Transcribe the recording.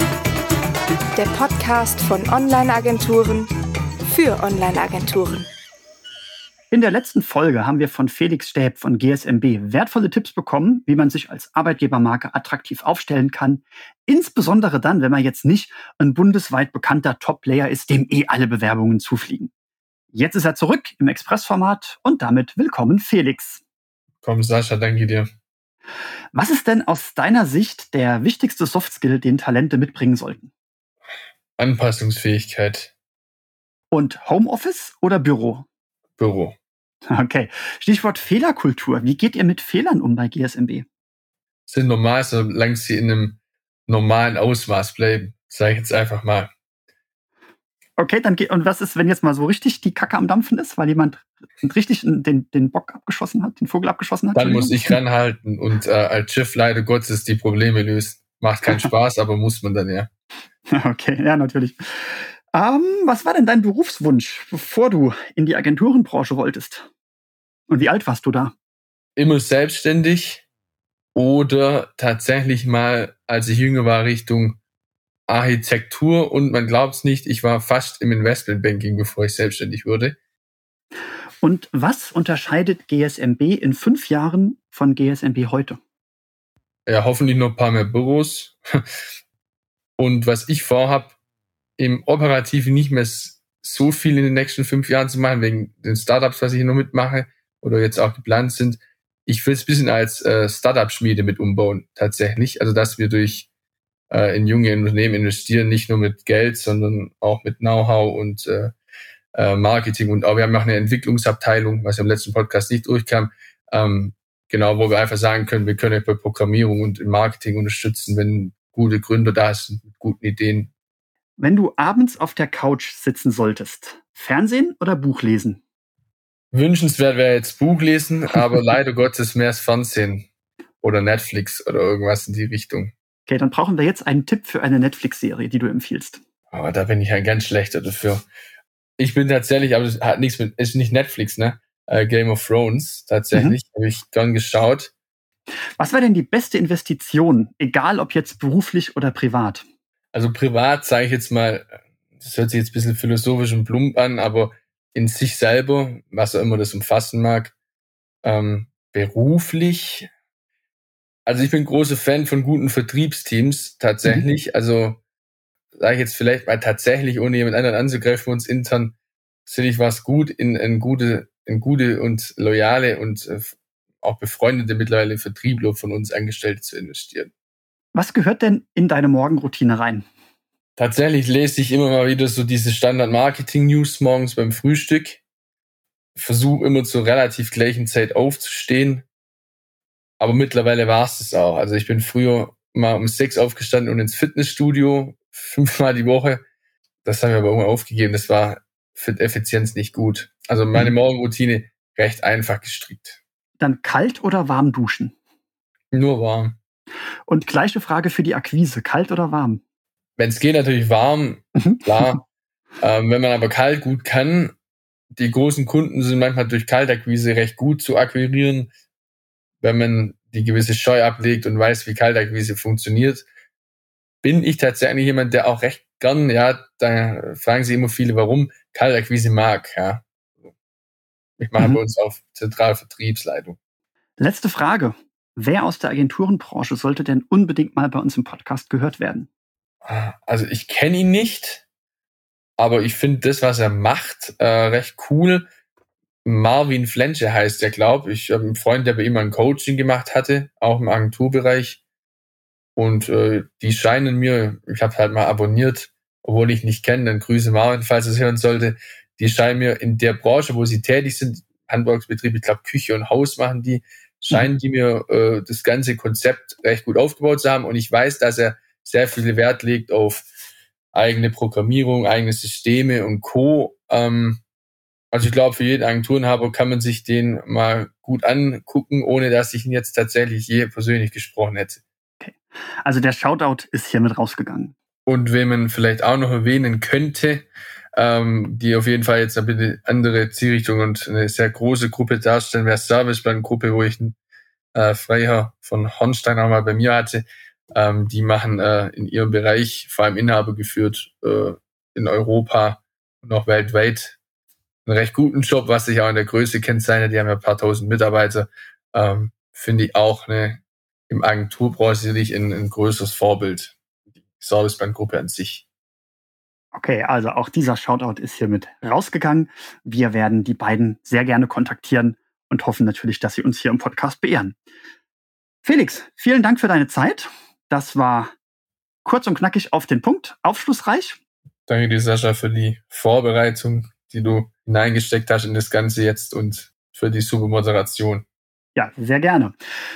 Der Podcast von Online-Agenturen für Online-Agenturen. In der letzten Folge haben wir von Felix Stäb von GSMB wertvolle Tipps bekommen, wie man sich als Arbeitgebermarke attraktiv aufstellen kann. Insbesondere dann, wenn man jetzt nicht ein bundesweit bekannter Top-Player ist, dem eh alle Bewerbungen zufliegen. Jetzt ist er zurück im Expressformat und damit willkommen Felix. Komm, Sascha, danke dir. Was ist denn aus deiner Sicht der wichtigste Softskill, den Talente mitbringen sollten? Anpassungsfähigkeit. Und Homeoffice oder Büro? Büro. Okay. Stichwort Fehlerkultur. Wie geht ihr mit Fehlern um bei GSMB? Sind normal, solange sie in einem normalen Ausmaß bleiben, sage ich jetzt einfach mal. Okay, dann geht, und was ist, wenn jetzt mal so richtig die Kacke am Dampfen ist, weil jemand richtig den, den Bock abgeschossen hat, den Vogel abgeschossen hat? Dann muss ich ranhalten und äh, als Schiff leider Gottes die Probleme lösen. Macht keinen Spaß, aber muss man dann ja. Okay, ja, natürlich. Ähm, was war denn dein Berufswunsch, bevor du in die Agenturenbranche wolltest? Und wie alt warst du da? Immer selbstständig oder tatsächlich mal, als ich jünger war, Richtung Architektur und man glaubt es nicht, ich war fast im Investmentbanking, bevor ich selbstständig wurde. Und was unterscheidet GSMB in fünf Jahren von GSMB heute? Ja, hoffentlich noch ein paar mehr Büros. Und was ich vorhab, im Operativen nicht mehr so viel in den nächsten fünf Jahren zu machen, wegen den Startups, was ich noch mitmache oder jetzt auch geplant sind. Ich will es ein bisschen als äh, Startup-Schmiede mit umbauen, tatsächlich. Also, dass wir durch äh, in junge Unternehmen investieren, nicht nur mit Geld, sondern auch mit Know-how und äh, äh, Marketing. Und auch wir haben auch eine Entwicklungsabteilung, was im letzten Podcast nicht durchkam, ähm, genau, wo wir einfach sagen können, wir können bei Programmierung und im Marketing unterstützen, wenn gute Gründer da sind mit guten Ideen. Wenn du abends auf der Couch sitzen solltest, Fernsehen oder Buch lesen? Wünschenswert wäre jetzt Buch lesen, aber leider Gottes mehr Fernsehen oder Netflix oder irgendwas in die Richtung. Okay, dann brauchen wir jetzt einen Tipp für eine Netflix-Serie, die du empfiehlst. Aber da bin ich ein ganz schlechter dafür. Ich bin tatsächlich, aber das hat nichts mit, ist nicht Netflix, ne? Äh, Game of Thrones, tatsächlich, mhm. habe ich gern geschaut. Was war denn die beste Investition, egal ob jetzt beruflich oder privat? Also privat sage ich jetzt mal, das hört sich jetzt ein bisschen philosophisch und plump an, aber in sich selber, was auch immer das umfassen mag, ähm, beruflich also ich bin großer Fan von guten Vertriebsteams tatsächlich. Mhm. Also sage ich jetzt vielleicht mal tatsächlich, ohne jemand anderen anzugreifen, uns intern finde ich was gut, in, in gute, in gute und loyale und äh, auch befreundete mittlerweile Vertriebler von uns Angestellte zu investieren. Was gehört denn in deine Morgenroutine rein? Tatsächlich lese ich immer mal wieder so diese Standard-Marketing-News morgens beim Frühstück. Versuche immer zur relativ gleichen Zeit aufzustehen aber mittlerweile war es das auch. Also ich bin früher mal um sechs aufgestanden und ins Fitnessstudio, fünfmal die Woche. Das haben wir aber irgendwann aufgegeben. Das war für die Effizienz nicht gut. Also meine mhm. Morgenroutine recht einfach gestrickt. Dann kalt oder warm duschen? Nur warm. Und gleiche Frage für die Akquise. Kalt oder warm? Wenn es geht, natürlich warm, mhm. klar. ähm, wenn man aber kalt gut kann, die großen Kunden sind manchmal durch Kaltakquise recht gut zu akquirieren wenn man die gewisse Scheu ablegt und weiß, wie Kaltakquise funktioniert, bin ich tatsächlich jemand, der auch recht gern, ja, da fragen sich immer viele, warum Kaltakquise mag, ja. Ich mache mhm. bei uns auf zentrale Vertriebsleitung. Letzte Frage. Wer aus der Agenturenbranche sollte denn unbedingt mal bei uns im Podcast gehört werden? Also ich kenne ihn nicht, aber ich finde das, was er macht, äh, recht cool. Marvin Flensche heißt der, glaube ich. Ich habe einen Freund, der bei ihm ein Coaching gemacht hatte, auch im Agenturbereich. Und äh, die scheinen mir, ich habe halt mal abonniert, obwohl ich nicht kenne, dann Grüße Marvin, falls es hören sollte. Die scheinen mir in der Branche, wo sie tätig sind, Handwerksbetrieb, ich glaube Küche und Haus machen die, scheinen die mir äh, das ganze Konzept recht gut aufgebaut zu haben. Und ich weiß, dass er sehr viel Wert legt auf eigene Programmierung, eigene Systeme und Co. Ähm, also ich glaube, für jeden Agenturenhaber kann man sich den mal gut angucken, ohne dass ich ihn jetzt tatsächlich je persönlich gesprochen hätte. Okay. Also der Shoutout ist hiermit rausgegangen. Und wenn man vielleicht auch noch erwähnen könnte, ähm, die auf jeden Fall jetzt eine andere Zielrichtung und eine sehr große Gruppe darstellen, wäre Servicebank-Gruppe, wo ich ein äh, Freiherr von Hornstein auch mal bei mir hatte. Ähm, die machen äh, in ihrem Bereich, vor allem Inhaber geführt, äh, in Europa und auch weltweit einen recht guten Job, was sich auch in der Größe kennzeichnet. Die haben ja ein paar tausend Mitarbeiter. Ähm, Finde ich auch eine, im Agenturbranche sicherlich ein, ein größeres Vorbild. Die Servicebankgruppe an sich. Okay, also auch dieser Shoutout ist hiermit rausgegangen. Wir werden die beiden sehr gerne kontaktieren und hoffen natürlich, dass sie uns hier im Podcast beehren. Felix, vielen Dank für deine Zeit. Das war kurz und knackig auf den Punkt, aufschlussreich. Danke dir, Sascha, für die Vorbereitung, die du hineingesteckt hast in das Ganze jetzt und für die super Moderation. Ja, sehr gerne.